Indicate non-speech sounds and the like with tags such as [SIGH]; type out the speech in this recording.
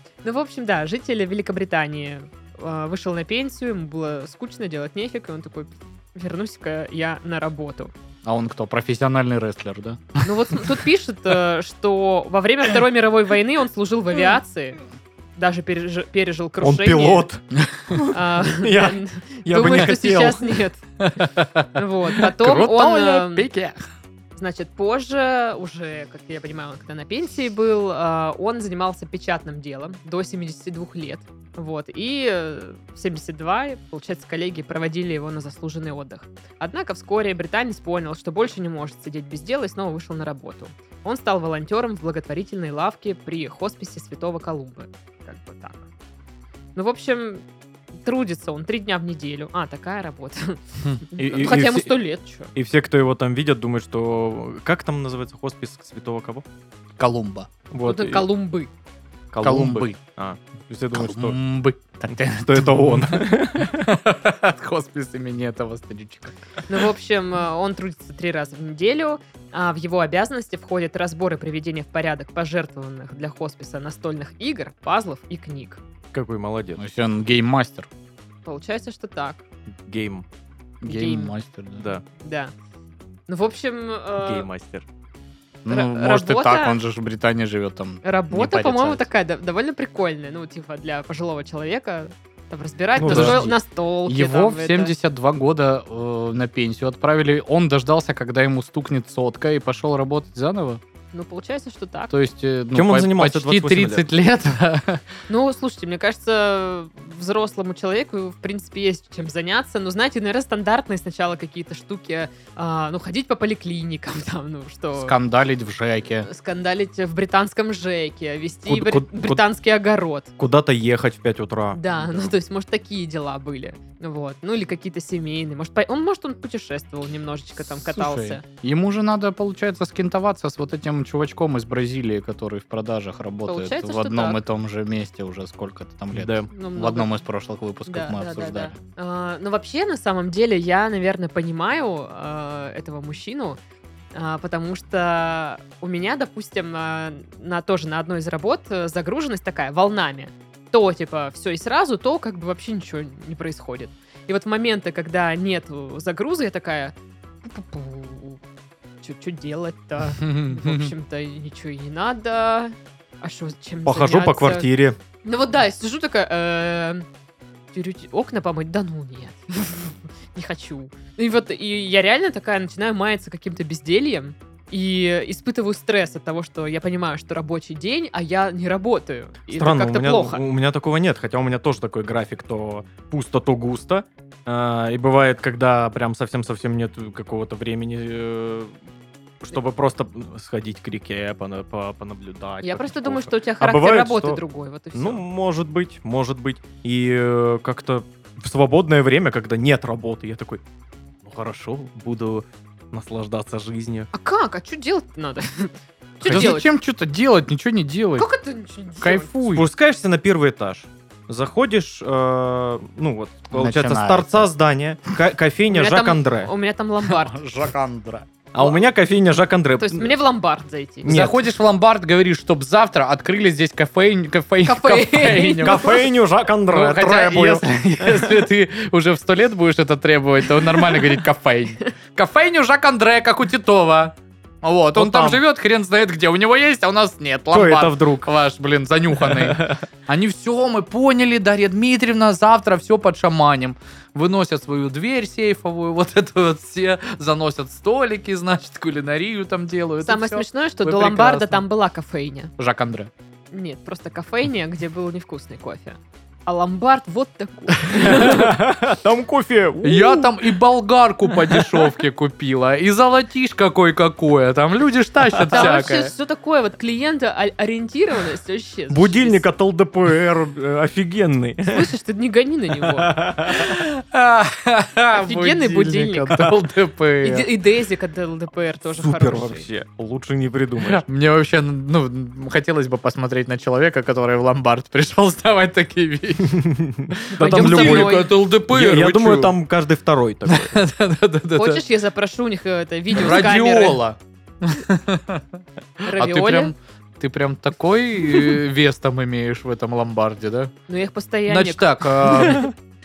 Ну, в общем, да, житель Великобритании э, вышел на пенсию, ему было скучно, делать нефиг, и он такой, вернусь-ка я на работу. А он кто, профессиональный рестлер, да? Ну вот тут пишет, э, что во время Второй мировой войны он служил в авиации, даже переж- пережил крушение. А, Я- да, Я бы Думаю, не что хотел. сейчас нет. Вот, потом он... Крутое э, пике. Значит, позже, уже, как я понимаю, он когда на пенсии был, а, он занимался печатным делом до 72 лет. Вот, и э, в 72, получается, коллеги проводили его на заслуженный отдых. Однако вскоре британец понял, что больше не может сидеть без дела и снова вышел на работу. Он стал волонтером в благотворительной лавке при хосписе Святого Колумба. Как бы так. Ну, в общем, трудится он три дня в неделю. А, такая работа. Хм. И- и- Ну, Хотя и ему все- сто лет, что. И все, кто его там видят, думают, что... Как там называется хоспис святого кого? Колумба. Вот. это и- Ну, Колумбы. Колумбы. А, то есть я думаю, что, Колумбы. [LAUGHS] что это он. Хоспис имени этого старичка. Ну, в общем, э, он трудится три раза в неделю, а в его обязанности входят разборы приведения в порядок пожертвованных для хосписа настольных игр, пазлов и книг. Какой молодец. Ну, если он гейммастер. Получается, что так, Гейм. Гейм. Гейммастер, да. Да, да. Ну, в общем, э, гейммастер. Ну, Р- может и работа- так, он же ж в Британии живет там. работа, не по-моему, парится. такая да- довольно прикольная. Ну, типа, для пожилого человека, там, разбирать Ну, настол- подожди. настолки. Его там, в это. 72 года э, на пенсию отправили. Он дождался, когда ему стукнет сотка и пошел работать заново. Ну, получается, что так. То есть, э, ну, Чем он по- занимался почти 28 лет? 30 лет. [LAUGHS] Ну, слушайте, мне кажется, взрослому человеку, в принципе, есть чем заняться. Но, знаете, наверное, стандартные сначала какие-то штуки. а, ну, ходить по поликлиникам, [LAUGHS] там, ну, что... Скандалить в ЖЭКе. Скандалить в британском ЖЭКе, вести Куд- бри- куд- А. куд- британский огород. Куда-то ехать в 5 утра. Да, ну то есть, может, такие дела были. Вот. Ну, или какие-то семейные. Может, по- он, может, он путешествовал немножечко, там катался. Слушай, ему же надо, получается, скинтоваться с вот этим чувачком из Бразилии, который в продажах работает Получается, в что одном так. и том же месте уже сколько-то там лет. Да. Ну, В много- одном из прошлых выпусков Да, мы да, да, обсуждали. [LAUGHS] да. А, ну, вообще, на самом деле, я, наверное, понимаю а, этого мужчину, а, потому что у меня, допустим, на, на- тоже на одной из работ э, загруженность такая волнами. То, типа, все и сразу, то, как бы вообще ничего не происходит. И вот в моменты, когда нет загруза, я такая... Что делать-то? В общем-то, и ничего и не надо. А что, чем Похожу по заняться? квартире. Ну вот да, я сижу такая, эм, тюрю- окна помыть, да ну нет, [LAUGHS] не хочу. И вот и я реально такая начинаю маяться каким-то бездельем и испытываю стресс от того, что я понимаю, что рабочий день, а я не работаю. И это Странно, у как-то меня, плохо. у меня такого нет, хотя у меня тоже такой график, то пусто, то густо. А, и бывает, когда прям совсем-совсем нет какого-то времени, э, чтобы просто сходить к реке, пона- по- понаблюдать. Я просто попить думаю, кофе. что у тебя характер А бывает, работы что- другой, вот и все. Ну, может быть, может быть. И э, как-то в свободное время, когда нет работы, я такой, ну хорошо, буду наслаждаться жизнью. А как? А что делать надо? [LAUGHS] Да Что делать? зачем что-то делать? Ничего не делай. Как это ничего не делать? Кайфуй. Спускаешься на первый этаж. Заходишь, э, ну вот, получается, с Начинается. торца здания, ко- У кофейня меня Жак там- Андре. У меня там [LAUGHS] ломбард. Жакандра. А у меня кофейня Жак Андре. То есть мне в ломбард зайти. Нет. Заходишь в ломбард, говоришь, чтоб завтра открыли здесь кафе... Кафе... Кофейню. Кофейню Жак Ну, Андре хотя, требую. если, если ты уже в сто лет будешь это требовать, то нормально говорить кофейнь. Кофейню Жак Андре, как у Титова. Вот, он Вот там там. живет, хрен знает где. У него есть, а у нас нет. Кто Ломбард [LAUGHS] это вдруг? ваш, блин, занюханный. Они все, мы поняли, Дарья Дмитриевна, завтра все под шаманем. Выносят свою дверь сейфовую, вот это вот все, заносят столики, значит, кулинарию там делают. и Самое всё. смешное, что Вы до ломбарда прекрасны. там была кофейня. Жак Андре. Нет, просто кофейня, где был невкусный кофе. А ломбард вот [LAUGHS] такой. Там кофе. у. Я там и болгарку по дешевке купила, и золотишь какой-какое. Там люди ж тащат Там вообще всякое. все такое, вот клиента о- ориентированность вообще. Будильник от ЛДПР э, офигенный. Слышишь, ты не гони на [LAUGHS] него. Офигенный будильник. от И ЛДПР. Д- И Дейзик от ЛДПР тоже Супер хороший. вообще. Лучше не придумаешь. Мне вообще, ну, хотелось бы посмотреть на человека, который в ломбард пришел сдавать такие вещи. Да там Пойдём со любой. мной. Будильник от ЛДПР. Я- Я вы думаю, чё? там каждый второй такой. [LAUGHS] [LAUGHS] Да-да-да-да. Хочешь, я запрошу у них э, это видео с камеры? Радиола. А ты Равиоли. прям, ты прям такой э, вес там имеешь в этом ломбарде, да? Ну, я их Значит постоянник. так, а,